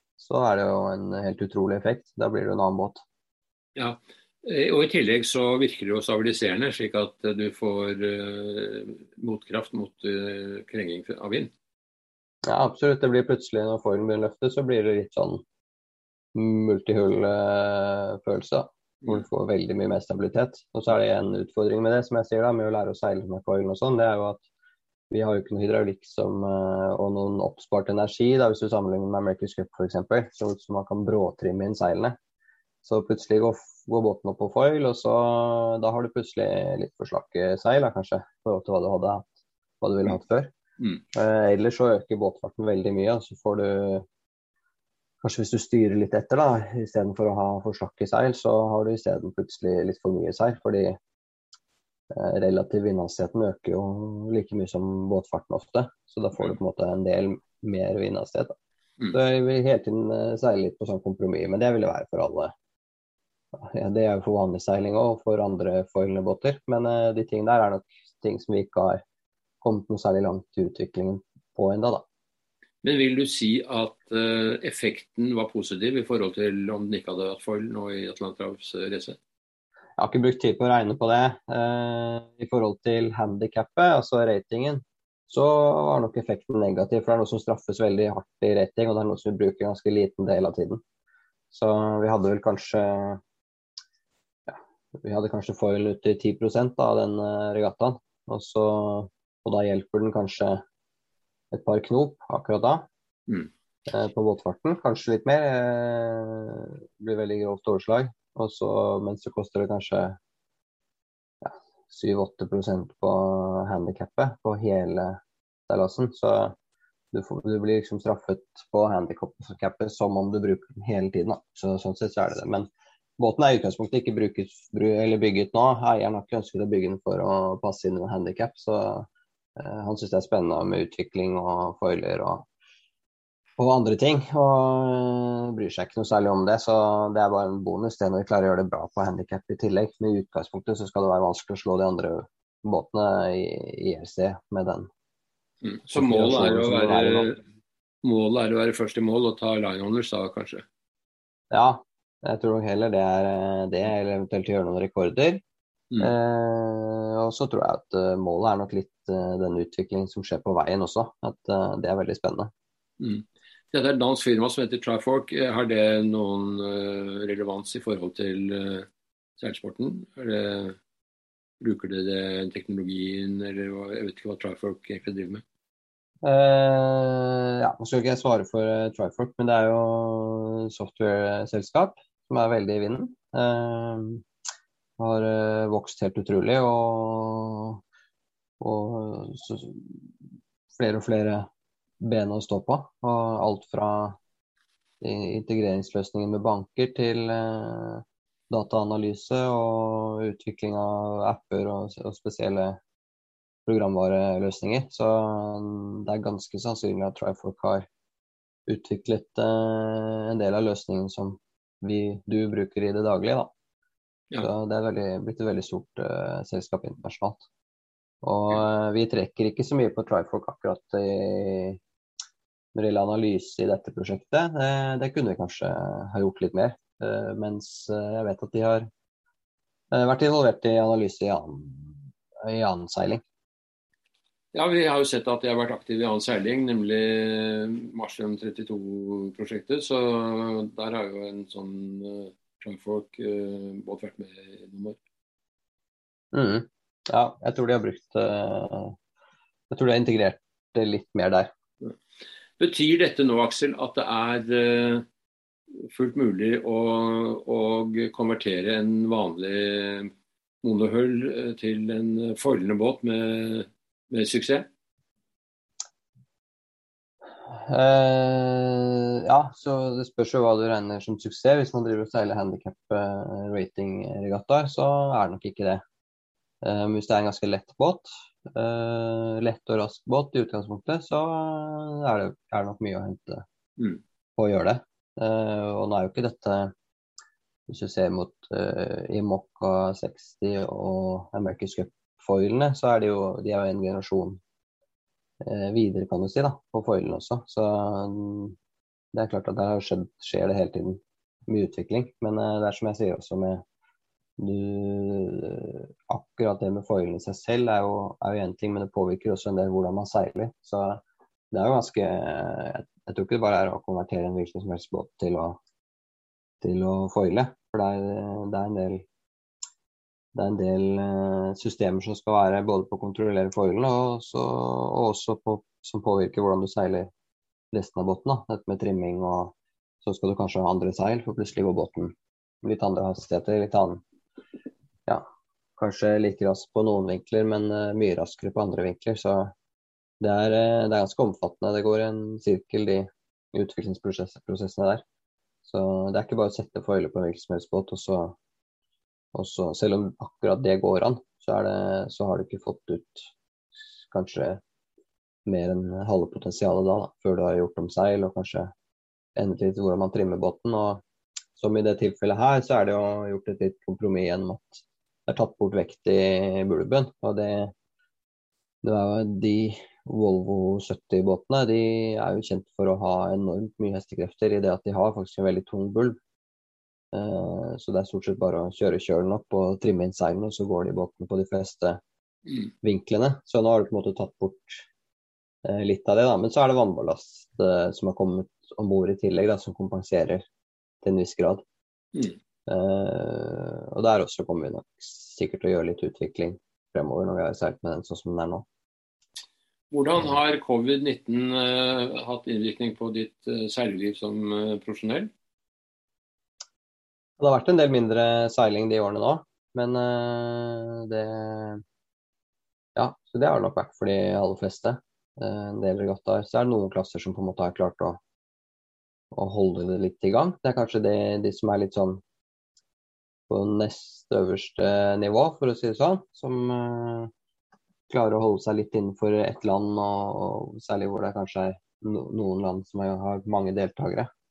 så er det jo en helt utrolig effekt. Da blir det en annen båt. Ja, Eh, og I tillegg så virker det jo stabiliserende, slik at du får uh, motkraft mot uh, krenging av vind. Ja, absolutt. Det blir plutselig, når foilen blir løftet, så blir det litt sånn multihull-følelse. Hvor du får veldig mye mer stabilitet. Og så er det en utfordring med det, som jeg sier da, med å lære å seile med foilen og sånn. Det er jo at vi har jo ikke noe hydraulikk som, og noen oppspart energi, da, hvis du sammenligner med America's Cup f.eks., som man kan bråtrimme inn seilene. Så plutselig går går båten opp på foil, og så da har du plutselig litt for slakke seil, kanskje, i forhold til hva du hadde hatt, hva du ville hatt før. Mm. Eh, ellers så øker båtfarten veldig mye, og så får du Kanskje hvis du styrer litt etter, da, istedenfor å ha for slakke seil, så har du isteden plutselig litt for mye seil. Fordi eh, relativ vindhastigheten øker jo like mye som båtfarten ofte. Så da får du på en måte en del mer vindhastighet. Mm. Så jeg vil hele tiden eh, seile litt på sånn kompromiss, men det vil det være for alle ja, det er jo for vanlig seiling og for andre foilende båter. Men uh, de tingene der er nok ting som vi ikke har kommet noe særlig langt i utviklingen på ennå, da. Men vil du si at uh, effekten var positiv i forhold til om den ikke hadde hatt foil nå i Atlanterhavsracet? Jeg har ikke brukt tid på å regne på det. Uh, I forhold til handikappet, altså ratingen, så var nok effekten negativ. For det er noe som straffes veldig hardt i rating, og det er noe som vi bruker ganske liten del av tiden. Så vi hadde vel kanskje vi hadde kanskje foil ut til 10% av den eh, regattaen. Og, så, og da hjelper den kanskje et par knop akkurat da mm. eh, på båtfarten. Kanskje litt mer. Det blir veldig grovt overslag. Og så, mens det koster det kanskje ja, 7-8 på handikappet på hele seilasen. Så du, får, du, blir liksom straffet på handikappet som om du bruker den hele tiden. Så, sånn sett så er det det. Men Båten er i utgangspunktet ikke bruket, bygget nå. Eieren har ikke ønsket å bygge den for å passe inn i en handikap. Så eh, han syns det er spennende med utvikling og foiler og, og, andre ting. Og eh, bryr seg ikke noe særlig om det. Så det er bare en bonus det når vi klarer å gjøre det bra på handikap i tillegg. Men i utgangspunktet så skal det være vanskelig å slå de andre båtene i, i ERC med den. Mm. Så målet er, å være, målet er å være først i mål og ta line owners da, kanskje? Ja, jeg tror nok heller det er eh, det, eller eventuelt gjøre noen rekorder. Mm. Eh, og så tror jeg at uh, målet er nok litt uh, den utviklingen som skjer på veien også. At uh, det er veldig spennende. Mm. Dette er et dansk firma som heter Trifork. Har det noen relevans i forhold til seilsporten? bruker dere det, teknologien, eller jeg vet ikke hva Trifork egentlig driver med? ja, Nå skal ikke jeg svare for Trifork, men det er jo software-selskap som er veldig i vinden. Eh, har uh, vokst helt utrolig. Og, og så, flere og flere ben å stå på. Og alt fra integreringsløsninger med banker til eh, dataanalyse og utvikling av apper og, og spesielle programvareløsninger. Så det er ganske sannsynlig at Trifork har utviklet en del av løsningen som vi, du bruker i det daglige. da. Ja. Så Det er veldig, blitt et veldig stort uh, selskap internasjonalt. Og uh, vi trekker ikke så mye på Trifork akkurat i, når det gjelder analyse i dette prosjektet. Det, det kunne vi kanskje ha gjort litt mer. Uh, mens jeg vet at de har vært involvert i analyse i annen, i annen seiling. Ja, Vi har jo sett at de har vært aktive i annen seiling, nemlig Marsium 32-prosjektet. Så der har jo en sånn uh, Trumfolk-båt uh, vært med i noen år. Mm. Ja, jeg tror de har brukt uh, Jeg tror de har integrert det litt mer der. Betyr dette nå, Aksel, at det er uh, fullt mulig å, å, konvertere en vanlig monohull til en foilende båt med suksess? Uh, ja, så det spørs jo hva du regner som suksess. Hvis man driver og seiler handikap uh, rating-regattaer, så er det nok ikke det. Uh, hvis det er en ganske lett båt, lett og rask båt i utgangspunktet, så er det, er det nok mye å hente mm. på å gjøre det. og nå er jo ikke dette Hvis du ser mot uh, Imokka 60 og America's Cup-foilene, så er det jo de er jo en generasjon Eh, videre, kan du si, da, på foilene også. Så mm, det er klart at der skjedd, skjer det hele tiden mye utvikling. Men eh, det er som jeg sier også med du, Akkurat det med foilene i seg selv er jo én ting, men det påvirker også en del hvordan man seiler. Så det er jo ganske Jeg, jeg tror ikke det bare er å konvertere en hvilken som helst båt til å, til å foile. For det er, det er en del det er en del uh, systemer som skal være både på å kontrollere foilene og, og, også på, som påvirker hvordan du seiler resten av båten. Da. Dette med trimming og så skal du kanskje ha andre seil, for plutselig går båten litt andre hastigheter. Litt annen Ja, kanskje like rask på noen vinkler, men uh, mye raskere på andre vinkler. Så det er, uh, det er ganske omfattende. Det går en sirkel, de utviklingsprosessene der. Så det er ikke bare å sette foiler på en hvilken som helst båt og så og så, selv om akkurat det går an, så, det, så, har du ikke fått ut kanskje mer enn halve potensialet da, da, før du har gjort om seil og kanskje endelig litt hvordan man trimmer båten. Og som i det tilfellet her, så er det jo gjort et litt kompromiss gjennom at det er tatt bort vekt i bulben. Og det, det er jo de Volvo 70-båtene de er jo kjent for å ha enormt mye hestekrefter i det at de har faktisk en veldig tung bulb. Eh, så det er stort sett bare å kjøre kjølen opp og trimme inn seilene, og så går de i båten på de fleste mm. vinklene. Så nå har du på en måte tatt bort eh, litt av det, da. Men så er det vannballast eh, som har kommet om bord i tillegg, da, som kompenserer til en viss grad. Mm. og der også kommer vi nok sikkert til å gjøre litt utvikling fremover når vi har seilt med den sånn som den er nå. Hvordan har covid-19 hatt innvirkning på ditt seilliv som profesjonell? Det har vært en del mindre seiling de årene nå, men uh, det Ja, så det har nok vært for de aller fleste. Uh, en del regattaer. Så er det noen klasser som på en måte har klart å, å holde det litt i gang. Det er kanskje de, de som er litt sånn på nest øverste nivå, for å si det sånn. Som uh, klarer å holde seg litt innenfor ett land, og, og særlig hvor det kanskje er no, noen land som har mange deltakere